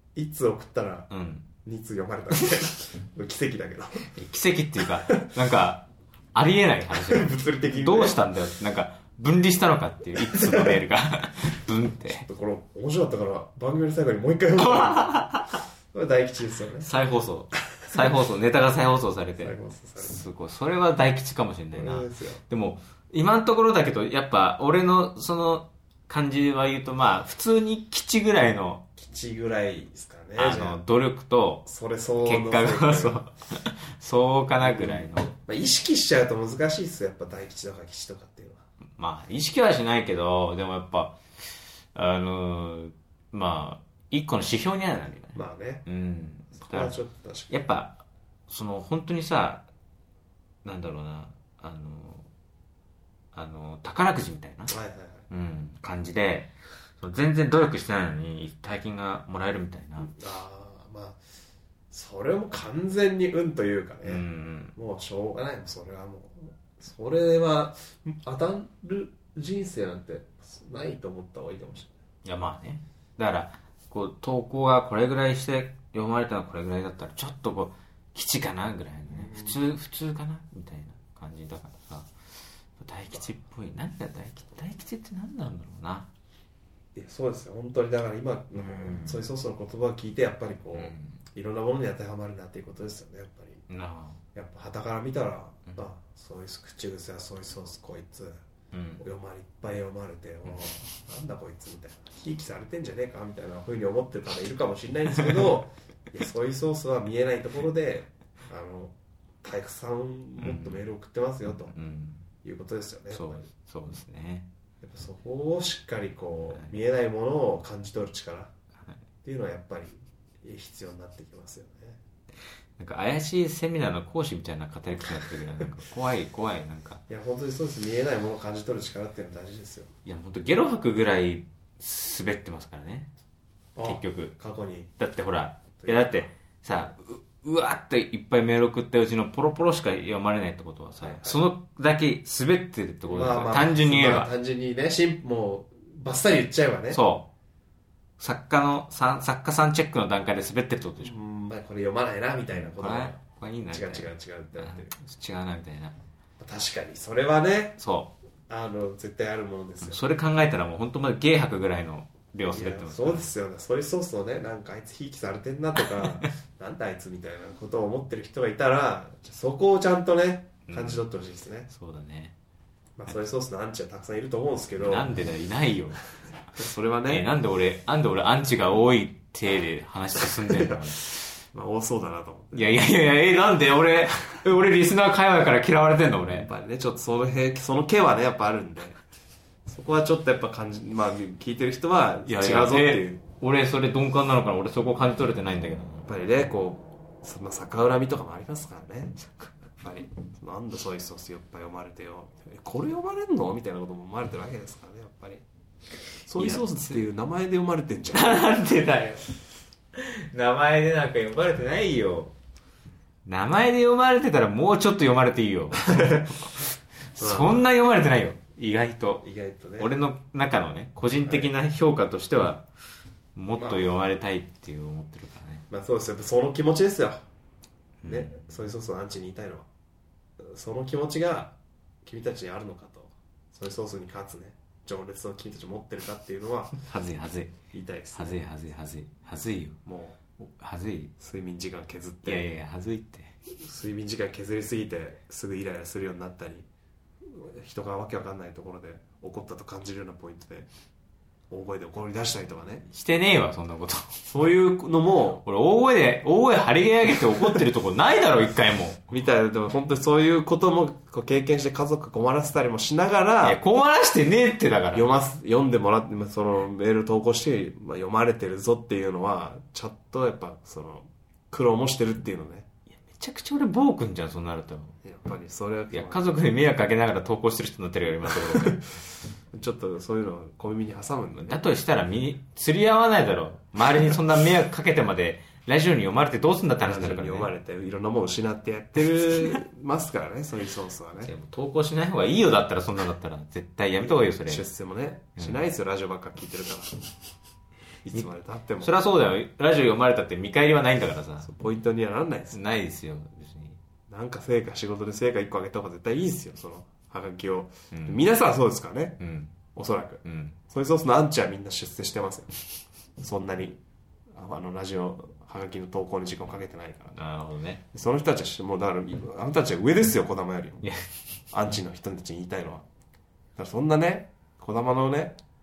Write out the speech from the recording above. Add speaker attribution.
Speaker 1: 1通送ったら
Speaker 2: ううん
Speaker 1: 2通読まれたみたいな奇跡だ けど
Speaker 2: 奇跡っていう かなんかありえない話だよ
Speaker 1: 物理的にね、
Speaker 2: どうしたんだよってなんか分離したのかっていう一通のメールが ブンって
Speaker 1: これ面白かったから番組の最後にもう一回読むから これ大吉ですよね
Speaker 2: 再放送再放送ネタが再放送されて
Speaker 1: 最後の最
Speaker 2: すごいそれは大吉かもしれない
Speaker 1: 後
Speaker 2: な
Speaker 1: これですよ
Speaker 2: でも今のところだけどやっぱ俺のその感じは言うとまあ普通に吉ぐらいの
Speaker 1: 吉ぐらいですかね
Speaker 2: あ
Speaker 1: じゃあ
Speaker 2: の努力と
Speaker 1: それ相応の
Speaker 2: 結果
Speaker 1: 成果
Speaker 2: が そうそうかなぐらいの
Speaker 1: まあ、意識しちゃうと難しいっすよやっぱ大吉とか吉とかっていうのは
Speaker 2: まあ意識はしないけどでもやっぱあのーまあ一個の指標にはなるよね
Speaker 1: まあね
Speaker 2: うん
Speaker 1: そ
Speaker 2: だ
Speaker 1: こ
Speaker 2: か
Speaker 1: は
Speaker 2: ら
Speaker 1: ちょっと確か
Speaker 2: やっぱその本当にさなんだろうなあのあの宝くじみたいな
Speaker 1: にはいはいはい
Speaker 2: うん、感じで、その全然努力してないのに大金がもらえるみたいな。
Speaker 1: ああまあそれも完全に運というか
Speaker 2: う
Speaker 1: ね、
Speaker 2: ん。
Speaker 1: もうしょうがないもんそれはもうそれは当たる人生なんてないと思った方がいいかもし
Speaker 2: いや、まあね。だから、こう、投稿がこれぐらいして読まれたのはこれぐらいだったら、ちょっとこう、吉かなぐらいのね。普通、普通かなみたいな感じだからさ。大吉っぽい。何が大吉大吉って何なんだろうな。
Speaker 1: れないいやそうですよ本当にだから今の
Speaker 2: ん
Speaker 1: ソイソースの言葉を聞いてやっぱりこう、
Speaker 2: うん。
Speaker 1: いろんなものに当てはまるなっていうことですよねやっぱり
Speaker 2: なあ。
Speaker 1: やっぱ旗から見たら、
Speaker 2: うん
Speaker 1: まあそういう口癖はソイソースこいつ
Speaker 2: うん。
Speaker 1: 読まれいっぱい読まれて、おうなんだこいつみたいなひいきされてんじゃねえかみたいなふうに思ってる方いるかもしれないんです けどいやソイソースは見えないところであのたくさんもっとメール送ってますよと
Speaker 2: うん。
Speaker 1: いうことですよね、
Speaker 2: そう
Speaker 1: やっぱ、
Speaker 2: そうですね。
Speaker 1: りやっぱそこをしっかり
Speaker 2: は
Speaker 1: こ
Speaker 2: いう
Speaker 1: 見えないものを感じ取る力っ
Speaker 2: はい。
Speaker 1: ていうのはやっぱり必要になってきますよね
Speaker 2: なんか怪しいセミナーの講師みたいな語り口になってるけど、なんか怖い怖い、なんか。
Speaker 1: いや本当にそうです見えないものを感じ取る力っていうのは大事ですよ
Speaker 2: いや、本当ゲロ吐くぐらい滑ってますからね。結局。
Speaker 1: 過去に
Speaker 2: だってほら、いやだってさ、ううわーっていっぱいメール送ったうちのポロポロしか読まれないってことはさ、
Speaker 1: はいはい
Speaker 2: そのだけ滑ってるってことですよ、単純に言えば、
Speaker 1: まあ単純にねしんもうバッサリ言っちゃえばね
Speaker 2: そう。作家のさん、作家さんチェックの段階で滑ってるってことでしょ。
Speaker 1: うんまあ、これ読まないなみたいなこ
Speaker 2: ことれ
Speaker 1: が
Speaker 2: これいいなみ
Speaker 1: 違
Speaker 2: た
Speaker 1: う違う違
Speaker 2: いうな。
Speaker 1: ってなってる
Speaker 2: 違うな、みたいな。
Speaker 1: 確かにそれはね
Speaker 2: そ
Speaker 1: あの絶対あるものです
Speaker 2: う。
Speaker 1: よ
Speaker 2: それ考えたらもう本当まだゲー吐くぐらいの量滑ってます
Speaker 1: そうですよねソイソースをねなんかあいつひいきされてんなと かなんだあいつみたいなことを思ってる人がいたらそこをちゃんとね感じ取ってほしいですね、
Speaker 2: そうだね
Speaker 1: まあ、ソイソースのアンチはたくさんいると思うんですけど
Speaker 2: なんでだよいないよ、
Speaker 1: それは
Speaker 2: え
Speaker 1: ね、
Speaker 2: なんで俺なんで俺アンチが多い体で話進んでんだろうね
Speaker 1: まあ、多そうだなと思って
Speaker 2: いやいやいやいやえなんで俺え俺リスナー界隈から嫌われてんの
Speaker 1: や
Speaker 2: 俺
Speaker 1: っぱりねちょっとその辺その毛はねやっぱあるんでそこはちょっとやっぱ感じまあ聞いてる人は違うぞってい
Speaker 2: え
Speaker 1: う
Speaker 2: 俺それ鈍感なのかな俺そこ感じ取れてないんだけど
Speaker 1: やっぱりねこうその逆恨みとかもありますからねやっぱりなんだソイソースいっぱい読まれてよえこれ読まれんのみたいなことも思われてるわけですからねやっぱりソイソースっていう名前で読まれてんじゃん
Speaker 2: なんでだよ。名前でなんか読まれてないよ。名前で読まれてたらもうちょっと読まれていい よ。そんな読まれてないよ。意外と。
Speaker 1: 意外とね
Speaker 2: 俺の中のね、個人的な評価としては、もっと読まれたいっていう思ってるからね。
Speaker 1: まあそうですよその気持ちですよ、
Speaker 2: うん
Speaker 1: ねソイソースのアンチに言いたいのはその気持ちが君たちにあるのかとソイソースに勝つね情熱を君たち持ってるかっていうのは
Speaker 2: はずいはずい。
Speaker 1: 言いたいです
Speaker 2: はずいはずいはずい。はずいよ。
Speaker 1: も
Speaker 2: はずい。いう
Speaker 1: 睡眠時間削って
Speaker 2: やいやいや、はずいって。
Speaker 1: 睡眠時間削りすぎてすぐイライラするようになったり人がわけわかんないところで怒ったと感じるようなポイントで大声で怒り出したりとかね
Speaker 2: してねえわ、そんなこと。
Speaker 1: そういうのも
Speaker 2: 俺、大声で、大声張り上げて怒ってるとこないだろ、一回も。
Speaker 1: みたいなでも本当にそういうこともこう経験して家族困らせたりもしなが
Speaker 2: いや、
Speaker 1: ら
Speaker 2: 困らしてねえってだから。
Speaker 1: 読ます読んでもらってまあそのメール投稿して、まあ、読まれてるぞっていうのはちゃんとやっぱその苦労もしてるっていうのね
Speaker 2: めちゃくちゃ俺暴君じゃんそうなると
Speaker 1: やっぱりそれはい
Speaker 2: や家族に迷惑かけながら投稿してる人になってるよ今のとこ
Speaker 1: ちょっとそういうのを小耳に挟むんだ
Speaker 2: ろ
Speaker 1: ね
Speaker 2: だとしたら身に釣り合わないだろ周りにそんな迷惑かけてまでラジオに読まれてどうすんだって話になるから、ね、
Speaker 1: 読まれていろんなもの失ってやってるますか らねそういうソースはね
Speaker 2: いやもう投稿しない方がいいよだったらそんなんだったら絶対やめた方がいいよそれ
Speaker 1: 出世もねしないですよ、ラジオばっか聞いてるから いつまでたっても
Speaker 2: そりゃそうだよラジオ読まれたって見返りはないんだからさ
Speaker 1: ポイントにはなんないですよ
Speaker 2: ないですよ別に
Speaker 1: なんか成果仕事で成果1個上げた方が絶対いいですよそのハガキを、
Speaker 2: うん
Speaker 1: 皆さんそうですからね
Speaker 2: うん
Speaker 1: おそらく
Speaker 2: うん
Speaker 1: ソイソースのアンチはみんな出世してますよそんなにああのラジオハガキの投稿に時間をかけてないから
Speaker 2: なるほどね
Speaker 1: その人たちはもうだからあなたたちは上ですよ児玉よりも
Speaker 2: いや
Speaker 1: アンチの人たちに言いたいのは。だからそんなね、児玉のね、